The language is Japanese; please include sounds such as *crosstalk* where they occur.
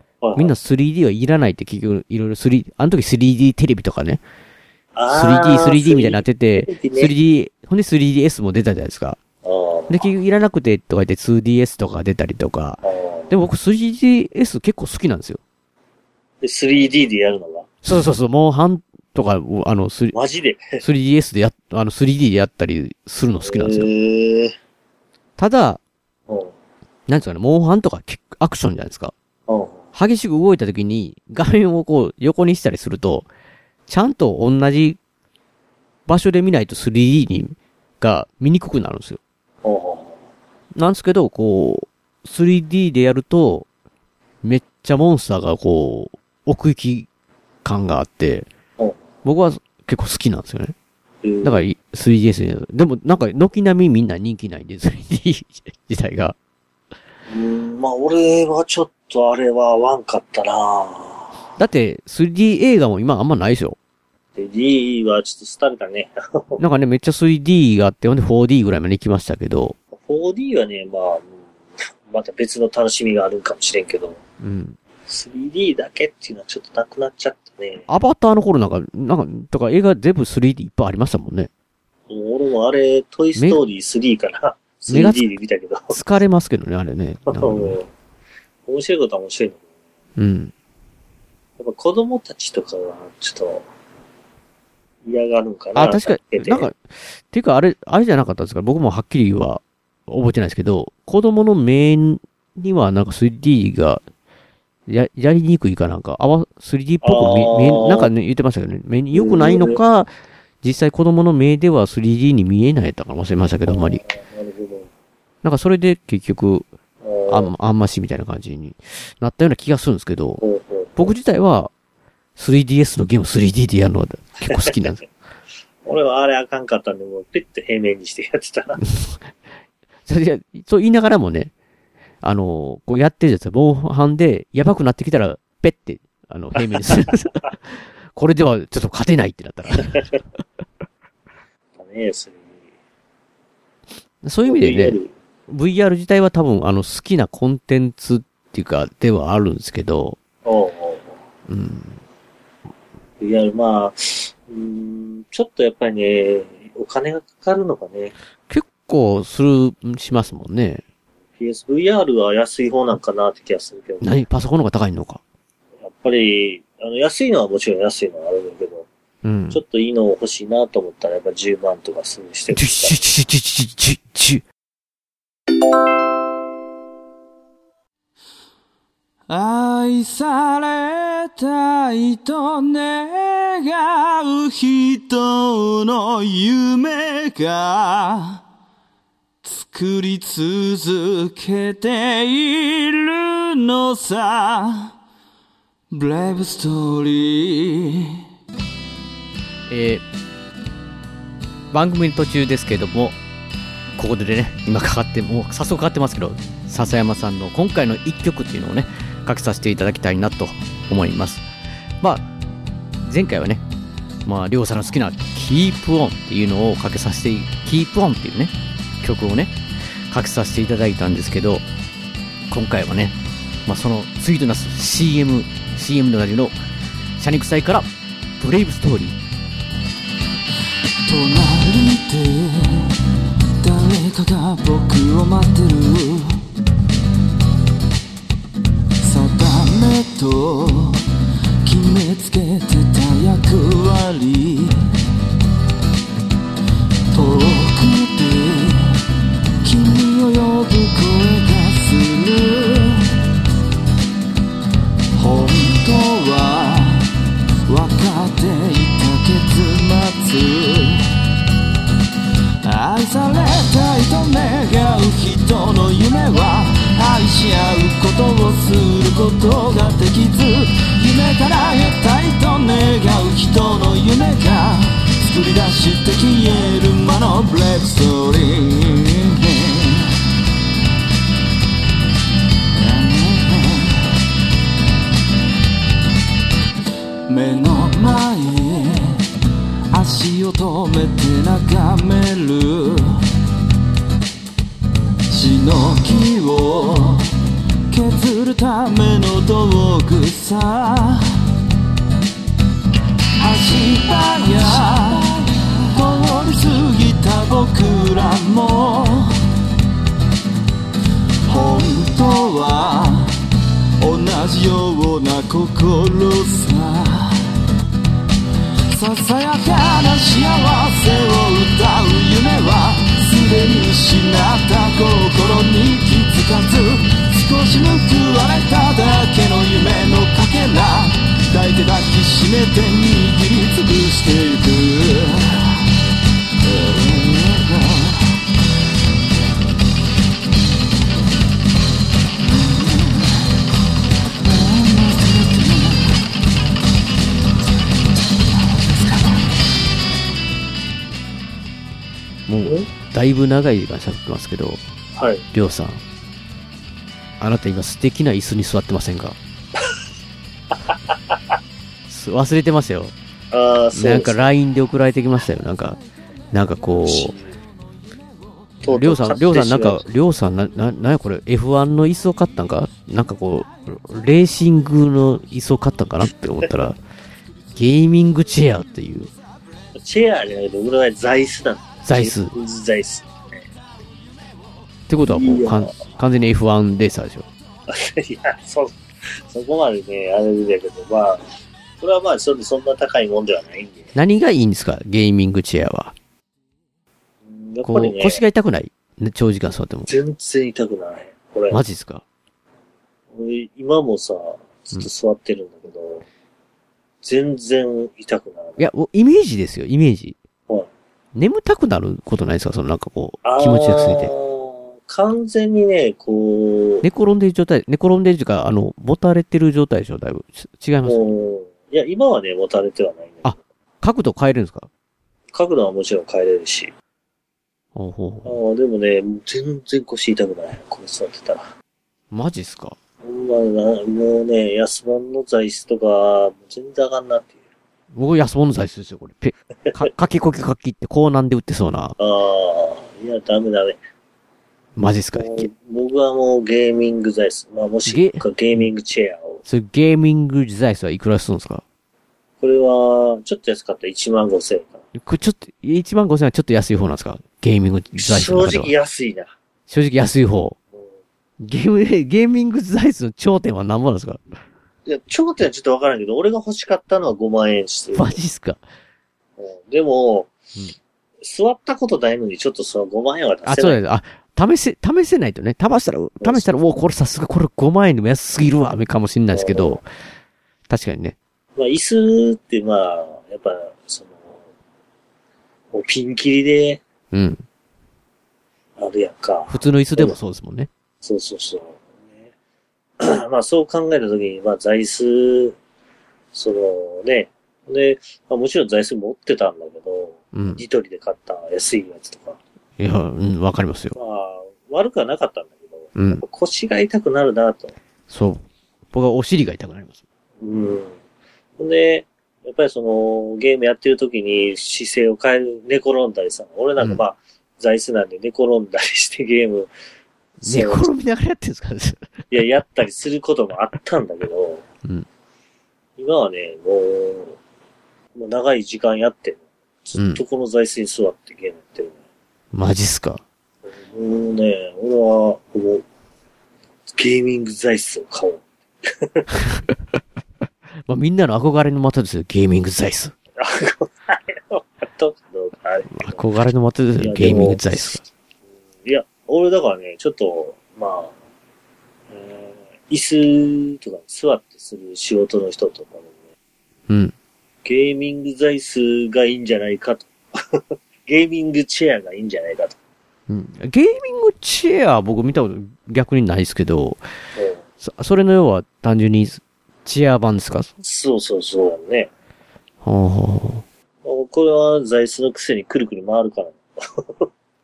みんな 3D はいらないって結局、いろいろ 3D、あの時 3D テレビとかね。あ 3D、ー 3D みたいになってて、 3D ね 3D、ほんで 3DS も出たじゃないですか。で、結局いらなくてとか言って 2DS とか出たりとか。で、僕 3DS 結構好きなんですよ。で 3D でやるのが。そうそうそう、もう半とか、あの、スリマジで 3DS でやっ、あの 3D でやったりするの好きなんですよ。へえ。ただ、うん。なんですかね、モンハンとか結構アクションじゃないですか。うん。激しく動いた時に画面をこう横にしたりすると、ちゃんと同じ場所で見ないと 3D にが見にくくなるんですよ。なんですけど、こう、3D でやると、めっちゃモンスターがこう、奥行き感があって、僕は結構好きなんですよね。だからい 3DS に、でもなんか軒並みみんな人気ないんで、3D 自体が。うん、まあ俺はちょっとあれは合わんかったなだって、3D 映画も今あんまないでしょ。で D はちょっと廃れたね。なんかね、めっちゃ 3D があって、ほんで 4D ぐらいまで行きましたけど、 4D はね、まあ、うんまた別の楽しみがあるんかもしれんけど、うん。 3D だけっていうのはちょっとなくなっちゃったね。アバターの頃なんか、なんか、とか映画全部 3D いっぱいありましたもんね。もう俺もあれ、トイストーリー3かな。目がつ 3D で見たけど。疲れますけどね、あれね。面白いことは面白いの。うん。やっぱ子供たちとかは、ちょっと、嫌がるんかな。あ、確かにに、なんか、っていうかあれ、あれじゃなかったですか僕もはっきりは覚えてないですけど、子供の目にはなんか 3D が、や、やりにくいかなんか、あわ、3D っぽく見あー見え、なんかね、言ってましたけどね、目に良くないのか、実際子供の目では 3D に見えないとかも忘れましたけど、あんまり。なるほなんかそれで結局、あん、あんましみたいな感じになったような気がするんですけど、僕自体は 3DS のゲーム 3D でやるのは結構好きなんです。ど。俺はあれあかんかったんで、もうピッと平面にしてやっ *laughs* てたな。それでそう言いながらもね、あの、こうやってるやつ、防犯で、やばくなってきたら、ペッて、あの、平面にする。これではちょっと勝てないってなったら。だね、それそういう意味でね、VR 自体は多分、あの、好きなコンテンツっていうか、ではあるんですけど、おうおううん。おういや、まあ、うーん、ちょっとやっぱりね、お金がかかるのがね、こう、する、しますもんね。 PSVR は安い方なんかなって気がするけど、やっ何パソコンの方が高いのか。ぱり、あの、安いのはもちろん安いのはあるんだけど、うん。ちょっといいの欲しいなと思ったら、やっぱ10万とかするしてる。ちちちちちちち愛されたいと願う人の夢が作り続けているのさ。ブレイブストーリー。えー番組の途中ですけども、ここでね、今かかって、もう早速かかってますけど、笹山さんの今回の一曲っていうのをね、かけさせていただきたいなと思います。まあ、前回はね、まあ、りょうさんの好きな Keep On っていうのをかけさせて、Keep On っていうね、曲をね、かけさせていただいたんですけど、今回はね、まあ、その次となす CM、CM のラジオの、シャニクサイから、ブレイブストーリー、隣で誰かが僕を待ってる定めと決めつけてた役割遠くで君を呼ぶ声がする本当は分かっていた結末愛されたいと願う人の夢は愛し合うことをすることができず夢から得たいと願う人の夢が作り出して消える魔のブレイブストーリー目の前足を止めて眺めるしの木を蹴削るための道具さ足場や通り過ぎた僕らも本当は同じような心さささやかな幸せを歌う夢はすでに失った心に気づかず少し報われただけの夢のかけら抱いて抱きしめて握りつぶしていく、もう、だいぶ長い時間喋ってますけど、はい。りょうさん。あなた今素敵な椅子に座ってませんか *laughs* す忘れてましたよ。ああ、そうですなんか LINE で送られてきましたよ。なんか、なんかこう、とうりとょううさん、買ってりょうさん、なんしまかっ、りょうさん、な、な、なんやこれ、F1 の椅子を買ったんかなんかこう、レーシングの椅子を買ったんかなって思った *laughs* ら、ゲーミングチェアっていう、たチェアじゃなくて、俺は座椅子だ。座椅子。座椅子。ってことはもいうやかん完全に F1 レーサーでしょ。 *laughs* いや、そ、そこまでね、あれだけど、まあ、これはまあ、そそんな高いもんではないんで。何がいいんですかゲーミングチェアは。やっこぱりう、ね、腰が痛くないね長時間座っても。全然痛くない。これ。マジですか俺今もさ、ずっと座ってるんだけど、全然痛くない。いや、おイメージですよ、イメージはい。眠たくなることないですかそのなんかこあーう、気持ちよくすぎて。完全にね、こう、寝転んでる状態、寝転んでるというか、あの、もたれてる状態でしょだいぶ。ち違います。もう、いや、今はね、持たれてはないんだけど。角度変えれるんですか角度はもちろん変えれるし。ほうほうほああ、でもね、もう全然腰痛くない。これ座ってたら。うマジっすかほんまな、もうね、安物の座椅子とか、もう全然あかんなっていう。僕安物材質ですよ、これ。ペ、 *laughs* か、かきこきかきって、こうなんで打ってそうな。ああ、いや、ダメダメ。マジっすかもう僕はもうゲーミング座椅子。まあ、もしかゲーミングチェアを。それゲーミング材質はいくらするんですかこれは、ちょっと安かった。1万5千円かこれちょっと、1万5000円はちょっと安い方なんですかゲーミング材な。質の正中では直安いな。正直安い方。ゲーム、ゲーミング材質の頂点は何万なんですかいや、頂点はちょっとわからんけど、俺が欲しかったのは5万円してる。マジっすかうんでも、座ったことないのに、ちょっとその5万円は出せない。あ、そうだよ。あ、試せ、試せないとね。試したら、試したら、おうこれさすがこれ5万円でも安すぎるわ、かもしれないですけど。確かにね。まあ、椅子ってまあ、やっぱ、その、もうピンキリでうん。あるやんか。普通の椅子でもそうですもんね。そうそうそう。ね *clears throat* まあ、そう考えたときに、まあ、座椅子、そのね、で、まあ、もちろん座椅子持ってたんだけど、うん。ニトリで買った安いやつとか、いや、うん、わかりますよ。まあ、悪くはなかったんだけど、うん。腰が痛くなるなと。そう。僕はお尻が痛くなります。うん。ほんで、やっぱりその、ゲームやってる時に姿勢を変える、寝転んだりさ、俺なんかまあ、座椅子なんで寝転んだりしてゲーム、寝転びながらやってるんですか *laughs* いや、やったりすることもあったんだけど、うん今はね、もう、もう長い時間やってる、うずんっ。とこの座椅子に座ってゲームやってる。マジっすかもうね、俺は、もう、ゲーミング座椅子を買おう。まあ、みんなの憧れの的ですよ。ゲーミング材質。どうかあれ憧れの的ですよ。ゲーミング材質。いや、俺だからね、ちょっと、まあ、えー椅子とかに座ってする仕事の人とかもね、うん。ゲーミング座椅子がいいんじゃないかと。 *laughs* ゲーミングチェアがいいんじゃないかと。うん。ゲーミングチェアは僕見たこと逆にないですけど、そそれの要は単純にチェア版ですかそうそうそうだね。ほうほうほうこれは座椅子のくせにくるくる回るから。